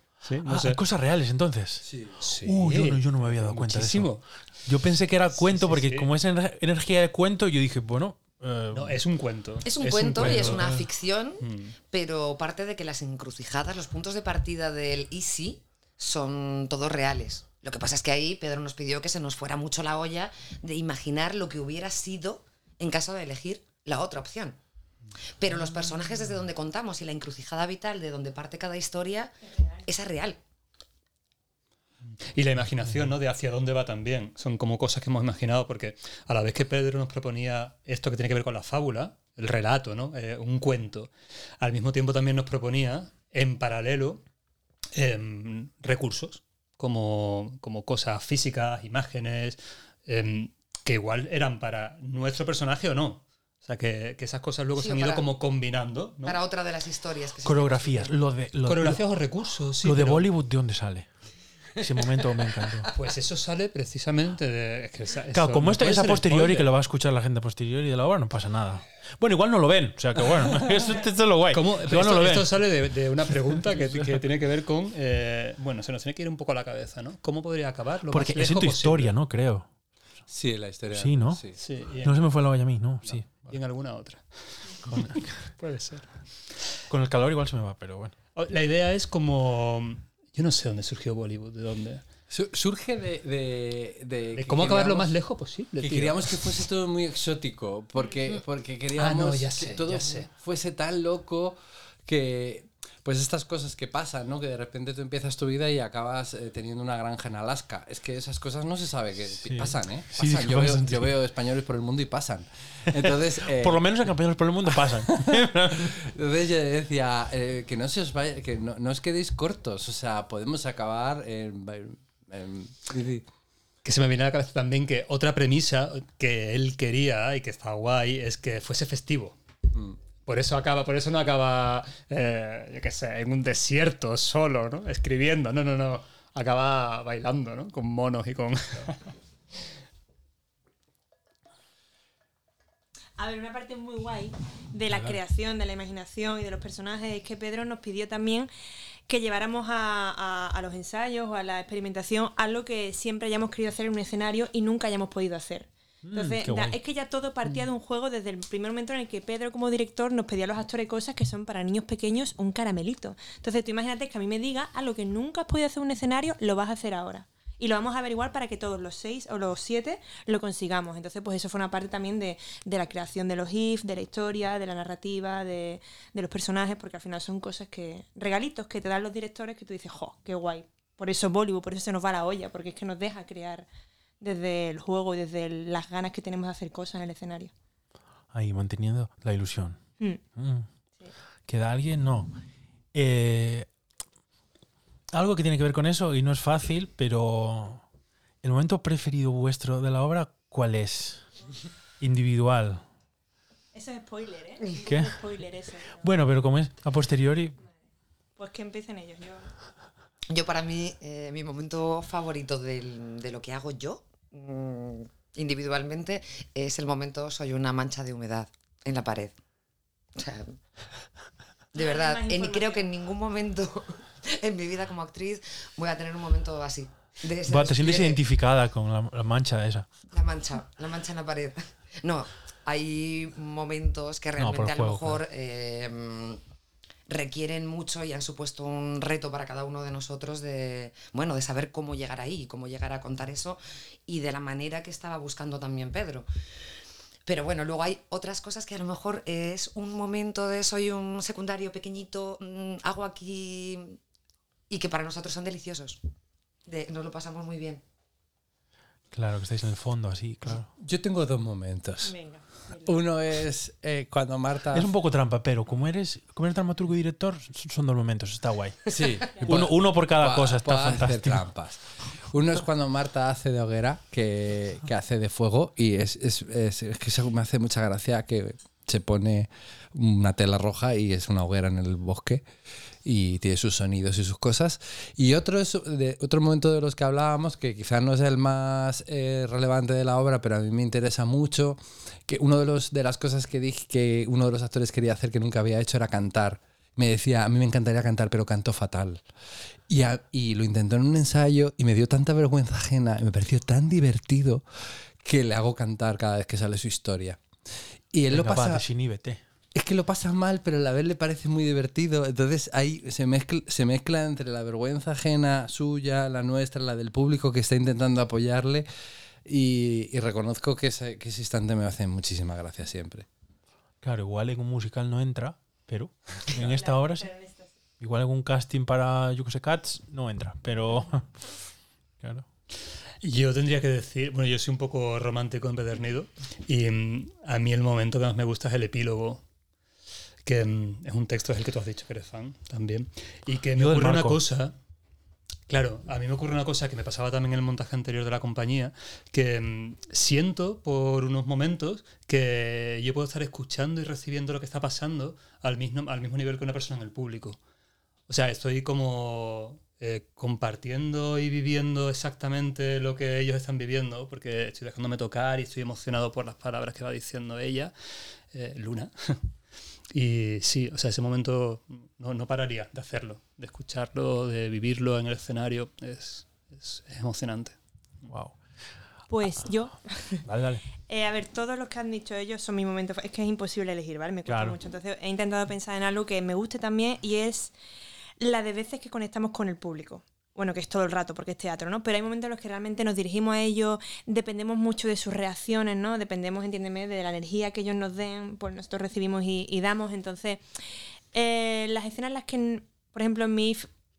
Sí, no Ah, sé. cosas reales entonces. Sí, Uh, yo, no, yo no me había dado cuenta de eso. Yo pensé que era cuento sí, porque sí. como es ener- energía de cuento, yo dije, bueno... eh, No, es un cuento. Es un cuento y es una ficción, Mm. pero parte de que las encrucijadas, los puntos de partida del easy son todos reales. Lo que pasa es que ahí Pedro nos pidió que se nos fuera mucho la olla de imaginar lo que hubiera sido en caso de elegir la otra opción. Pero los personajes desde donde contamos y la encrucijada vital de donde parte cada historia, es real. Y la imaginación, ¿no? De hacia dónde va también. Son como cosas que hemos imaginado, porque a la vez que Pedro nos proponía esto que tiene que ver con la fábula, el relato, ¿no? Eh, un cuento, al mismo tiempo también nos proponía, en paralelo, em, recursos, como, como cosas físicas, imágenes, em, que igual eran para nuestro personaje o no. O sea, que, que esas cosas luego Sí, se han ido para- como combinando. ¿no? Para otra de las historias que se coreografías. Lo de, lo, Coreografías o recursos, sí. lo de Bollywood, ¿de dónde sale? Ese momento me encantó. Pues eso sale precisamente de. es que esa- Claro, como no esto es a posteriori, que lo va a escuchar la gente a posteriori de la obra, no pasa nada. Bueno, igual no lo ven, o sea que bueno, eso, esto es lo guay. ¿Cómo? Igual Esto, no lo ven. esto sale de, de una pregunta que, que tiene que ver con. eh, bueno, se nos tiene que ir un poco a la cabeza, ¿no? ¿Cómo podría acabar? Lo Porque más es en tu posible? historia, ¿no? Creo. Sí, la historia. Sí, ¿no? Sí. Sí, en, No se me fue la olla a mí, no, sí. y en alguna otra. Puede ser. Con el calor igual se me va, pero bueno. La idea es como. Yo no sé dónde surgió Bollywood, de dónde. Su- Surge de. de, de De que cómo acabar lo más lejos posible. Que tío. queríamos que fuese todo muy exótico, porque, porque queríamos Ah, no, ya que todo ya sé. fuese tan loco que, pues estas cosas que pasan, ¿no? Que de repente tú empiezas tu vida y acabas eh, teniendo una granja en Alaska. Es que esas cosas no se sabe que Sí. pasan, ¿eh? Sí, Pasan. yo, pasan, veo, sí. yo veo españoles por el mundo y pasan. Entonces, eh, Por lo menos en campeones por el mundo pasan. entonces yo decía eh, que no se os vaya, que no, no os quedéis cortos, o sea, podemos acabar en... en- en- Que se me viene a la cabeza también que otra premisa que él quería y que está guay es que fuese festivo. Mm. Por eso acaba, por eso no acaba, eh, yo qué sé, en un desierto solo, ¿no? Escribiendo. No, no, no. Acaba bailando, ¿no? Con monos y con. A ver, una parte muy guay de la creación, de la imaginación y de los personajes es que Pedro nos pidió también que lleváramos a, a- a los ensayos o a la experimentación algo que siempre hayamos querido hacer en un escenario y nunca hayamos podido hacer. Entonces, da- guay. es que ya todo partía de un juego desde el primer momento en el que Pedro como director nos pedía a los actores cosas que son para niños pequeños un caramelito. Entonces tú imagínate que a mí me diga a lo que nunca has podido hacer un escenario, lo vas a hacer ahora. Y lo vamos a averiguar para que todos los seis o los siete lo consigamos. Entonces, pues eso fue una parte también de, de la creación de los GIF, de la historia, de la narrativa, de, de los personajes, porque al final son cosas que. regalitos que te dan los directores que tú dices, jo, qué guay. Por eso Bollywood, por eso se nos va la olla, porque es que nos deja crear desde el juego y desde el- las ganas que tenemos de hacer cosas en el escenario. Ahí, manteniendo la ilusión. Mm. Mm. ¿Queda alguien? No. Eh, algo que tiene que ver con eso, y no es fácil, pero el momento preferido vuestro de la obra, ¿cuál es? Individual. Eso es spoiler, ¿eh? ¿Qué? Es spoiler eso. Bueno, pero como es a posteriori, Pues que empiecen ellos. Yo... Yo para mí, eh, mi momento favorito del- de lo que hago yo, mm, individualmente, es el momento soy una mancha de humedad en la pared. O sea, de verdad, en- creo que en ningún momento en mi vida como actriz voy a tener un momento así. de ese va, te sientes identificada con la, la mancha esa. La mancha, la mancha en la pared. No, hay momentos que No, realmente a lo mejor eh, requieren mucho y han supuesto un reto para cada uno de nosotros de, bueno, de saber cómo llegar ahí, cómo llegar a contar eso y de la manera que estaba buscando también Pedro. Pero bueno, luego hay otras cosas que a lo mejor es un momento de soy un secundario pequeñito, mm, hago aquí y que para nosotros son deliciosos. De, nos lo pasamos muy bien. Claro, que estáis en el fondo, así, claro. Yo tengo dos momentos. Venga. Uno es eh, cuando Marta... Es un poco trampa, pero como eres, como eres dramaturgo y director, son dos momentos, está guay. Sí. Uno, uno por cada cosa, está fantástico. trampas. Uno es cuando Marta hace de hoguera, que, que hace de fuego, y es, es- es- es que me hace mucha gracia que se pone una tela roja y es una hoguera en el bosque y tiene sus sonidos y sus cosas. Y otro es de, otro momento de los que hablábamos, que quizás no es el más eh, relevante de la obra, pero a mí me interesa mucho, que uno de, los, de las cosas que dije que uno de los actores quería hacer que nunca había hecho era cantar. Me decía, a mí me encantaría cantar, pero canto fatal. Y, a- y lo intentó en un ensayo y me dio tanta vergüenza ajena y me pareció tan divertido que le hago cantar cada vez que sale su historia. Y él lo Venga, va, pasa... desinhíbete. Es que lo pasa mal, pero a la vez le parece muy divertido. Entonces ahí se mezcla, se mezcla entre la vergüenza ajena suya, la nuestra, la del público que está intentando apoyarle. Y, y reconozco que ese, que ese instante me hace muchísima gracia siempre. Claro, igual en un musical no entra, pero en esta obra sí. Igual en un casting para, yo que sé, Cats no entra, pero... Claro. Yo tendría que decir, bueno, yo soy un poco romántico empedernido y mm, a mí el momento que más me gusta es el epílogo, que es un texto, es el que tú has dicho que eres fan también, y que me Yo ocurre una cosa, claro, a mí me ocurre una cosa que me pasaba también en el montaje anterior de la compañía, que mm, siento por unos momentos que yo puedo estar escuchando y recibiendo lo que está pasando al mismo, al mismo nivel que una persona en el público. O sea, estoy como eh, compartiendo y viviendo exactamente lo que ellos están viviendo, porque estoy dejándome tocar y estoy emocionado por las palabras que va diciendo ella, eh, Luna. y sí, o sea, ese momento no, no pararía de hacerlo, de escucharlo, de vivirlo en el escenario. Es, es- es emocionante. Wow. Pues yo, Dale, dale. eh, a ver, todos los que han dicho ellos son mis momentos. Es que es imposible elegir, ¿vale? Me cuesta Claro. mucho. Entonces he intentado pensar en algo que me guste también y es la de veces que conectamos con el público. Bueno, que es todo el rato porque es teatro, ¿no? Pero hay momentos en los que realmente nos dirigimos a ellos, dependemos mucho de sus reacciones, ¿no? Dependemos, entiéndeme, de la energía que ellos nos den, pues nosotros recibimos y, damos. Entonces, eh, las escenas en las que, por ejemplo, en mi IF